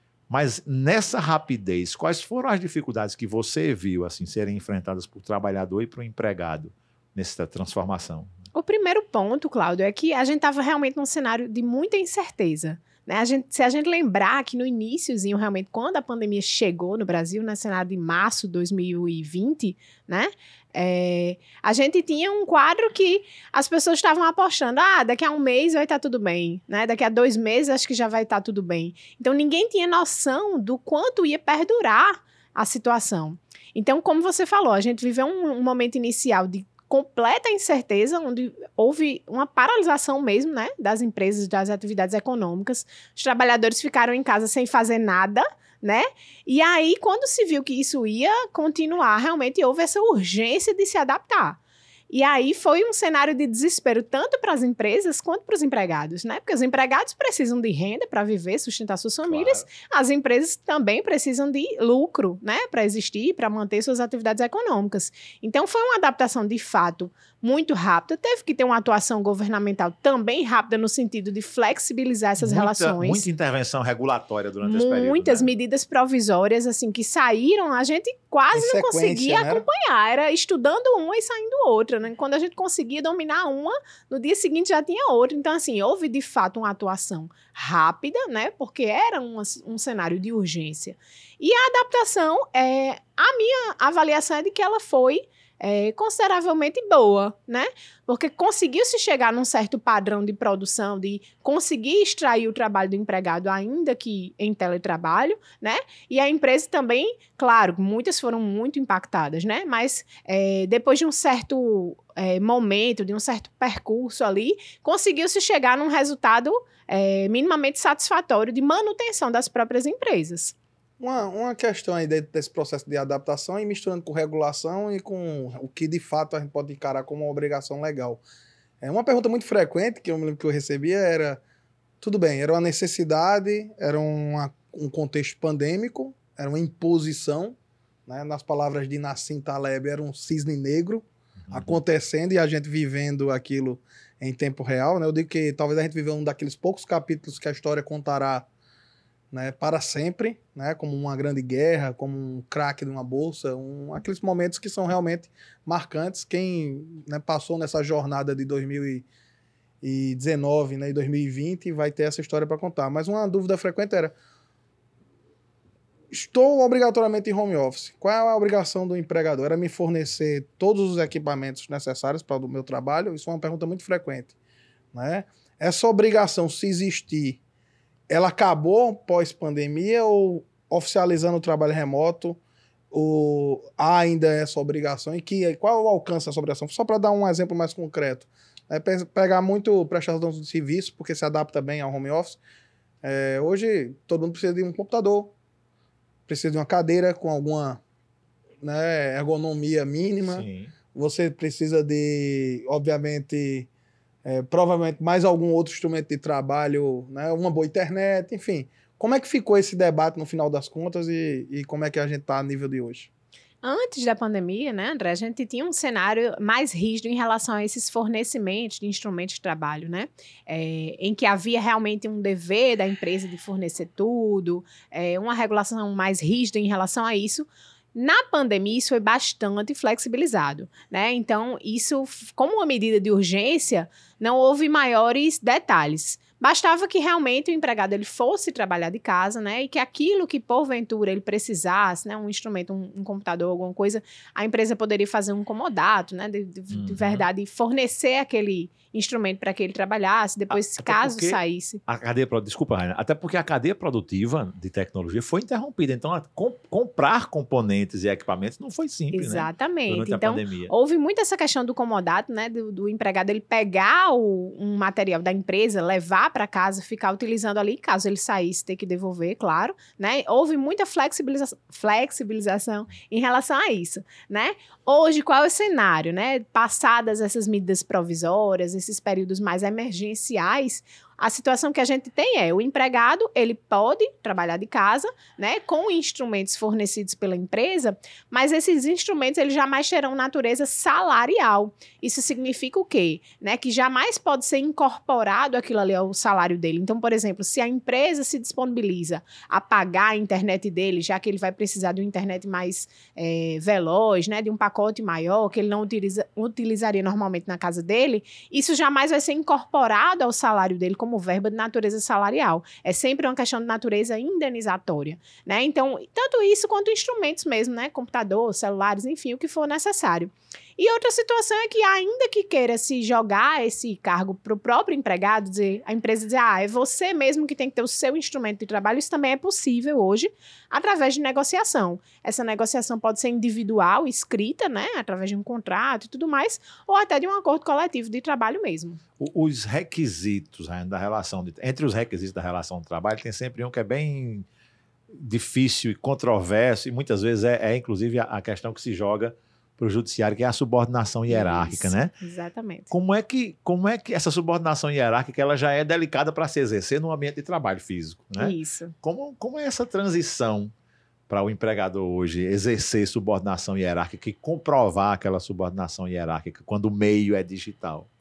Mas nessa rapidez, quais foram as dificuldades que você viu assim serem enfrentadas por trabalhador e por empregado nessa transformação? O primeiro ponto, Cláudio, é que a gente estava realmente num cenário de muita incerteza. Né? A gente, se a gente lembrar que no iníciozinho, realmente, quando a pandemia chegou no Brasil, na cenário de março de 2020, né? É, a gente tinha um quadro que as pessoas estavam apostando, ah, daqui a um mês vai estar tá tudo bem, né? Daqui a dois meses acho que já vai estar tá tudo bem. Então ninguém tinha noção do quanto ia perdurar a situação. Então, como você falou, a gente viveu um, um momento inicial de completa incerteza, onde houve uma paralisação mesmo, né, das empresas, das atividades econômicas. Os trabalhadores ficaram em casa sem fazer nada, né? E aí, quando se viu que isso ia continuar, realmente houve essa urgência de se adaptar. E aí foi um cenário de desespero tanto para as empresas quanto para os empregados, né? Porque os empregados precisam de renda para viver, sustentar suas famílias, claro. as empresas também precisam de lucro, né, para existir, para manter suas atividades econômicas. Então foi uma adaptação de fato muito rápida, teve que ter uma atuação governamental também rápida no sentido de flexibilizar essas muita, relações. Muita intervenção regulatória durante esse período. Muitas né? medidas provisórias assim que saíram, a gente quase não conseguia né? acompanhar, era estudando uma e saindo outra, né? Quando a gente conseguia dominar uma, no dia seguinte já tinha outra. Então assim, houve de fato uma atuação rápida, né? Porque era um, cenário de urgência. E a adaptação, é, a minha avaliação é de que ela foi é, consideravelmente boa, né? Porque conseguiu se chegar num certo padrão de produção, de conseguir extrair o trabalho do empregado, ainda que em teletrabalho, né? E a empresa também, claro, muitas foram muito impactadas, né? Mas é, depois de um certo é, momento, de um certo percurso ali, conseguiu se chegar num resultado é, minimamente satisfatório de manutenção das próprias empresas. Uma, uma questão aí desse processo de adaptação e misturando com regulação e com o que de fato a gente pode encarar como uma obrigação legal. É uma pergunta muito frequente que eu me lembro que eu recebia era tudo bem, era uma necessidade, era uma, um contexto pandêmico, era uma imposição, né? nas palavras de Nassim Taleb, era um cisne negro uhum. acontecendo e a gente vivendo aquilo em tempo real. Né? Eu digo que talvez a gente viveu um daqueles poucos capítulos que a história contará né, para sempre, né, como uma grande guerra, como um craque de uma bolsa, um, aqueles momentos que são realmente marcantes. Quem né, passou nessa jornada de 2019 né, e 2020 vai ter essa história para contar. Mas uma dúvida frequente era: estou obrigatoriamente em home office. Qual é a obrigação do empregador? Era me fornecer todos os equipamentos necessários para o meu trabalho? Isso é uma pergunta muito frequente. Né? Essa obrigação, se existir, ela acabou pós-pandemia ou oficializando o trabalho remoto? Ou há ainda essa obrigação? E que, qual o alcance dessa obrigação? Só para dar um exemplo mais concreto. É pegar muito prestador de serviço, porque se adapta bem ao home office. É, hoje, todo mundo precisa de um computador, precisa de uma cadeira com alguma né, ergonomia mínima. Sim. Você precisa de, obviamente, é, provavelmente mais algum outro instrumento de trabalho, né, uma boa internet, enfim. Como é que ficou esse debate no final das contas e, e como é que a gente está a nível de hoje? Antes da pandemia, né, André, a gente tinha um cenário mais rígido em relação a esses fornecimentos de instrumentos de trabalho, né? É, em que havia realmente um dever da empresa de fornecer tudo, é, uma regulação mais rígida em relação a isso. Na pandemia, isso foi bastante flexibilizado, né? Então, isso, como uma medida de urgência, não houve maiores detalhes. Bastava que realmente o empregado ele fosse trabalhar de casa, né? E que aquilo que porventura ele precisasse, né? Um instrumento, um, um computador, alguma coisa, a empresa poderia fazer um comodato, né? De, de, Uhum. de verdade, fornecer aquele instrumento para que ele trabalhasse, depois, Até caso porque- saísse. A cadeia, desculpa, Raina, até porque a cadeia produtiva de tecnologia foi interrompida. Então, a- com- comprar componentes e equipamentos não foi simples, né? Exatamente. Durante a Então. Houve muito essa questão do comodato, né? Do, do empregado ele pegar o, um material da empresa, levar para casa, ficar utilizando ali, caso ele saísse, ter que devolver, claro, né? Houve muita flexibiliza flexibilização em relação a isso, né? Hoje, qual é o cenário, né? Passadas essas medidas provisórias, esses períodos mais emergenciais, a situação que a gente tem é o empregado, ele pode trabalhar de casa, né, com instrumentos fornecidos pela empresa, mas esses instrumentos eles jamais terão natureza salarial. Isso significa o quê? Né, que jamais pode ser incorporado aquilo ali ao salário dele. Então, por exemplo, se a empresa se disponibiliza a pagar a internet dele, já que ele vai precisar de uma internet mais eh, veloz, né, de um pacote maior, que ele não utiliza- utilizaria normalmente na casa dele, isso jamais vai ser incorporado ao salário dele como verba de natureza salarial. É sempre uma questão de natureza indenizatória, né? Então, tanto isso quanto instrumentos mesmo, né? Computador, celulares, enfim, o que for necessário. E outra situação é que, ainda que queira se jogar esse cargo para o próprio empregado, dizer, a empresa dizer, ah, é você mesmo que tem que ter o seu instrumento de trabalho, isso também é possível hoje, através de negociação. Essa negociação pode ser individual, escrita, né, através de um contrato e tudo mais, ou até de um acordo coletivo de trabalho mesmo. Os requisitos Raina, da relação, de- entre os requisitos da relação de trabalho, tem sempre um que é bem difícil e controverso, e muitas vezes é, é, inclusive a questão que se joga para o judiciário, que é a subordinação hierárquica, Isso, né? Exatamente. Como é que, como é que essa subordinação hierárquica ela já é delicada para se exercer no ambiente de trabalho físico, né? Isso. Como, como é essa transição para o empregador hoje exercer subordinação hierárquica e comprovar aquela subordinação hierárquica quando o meio é digital?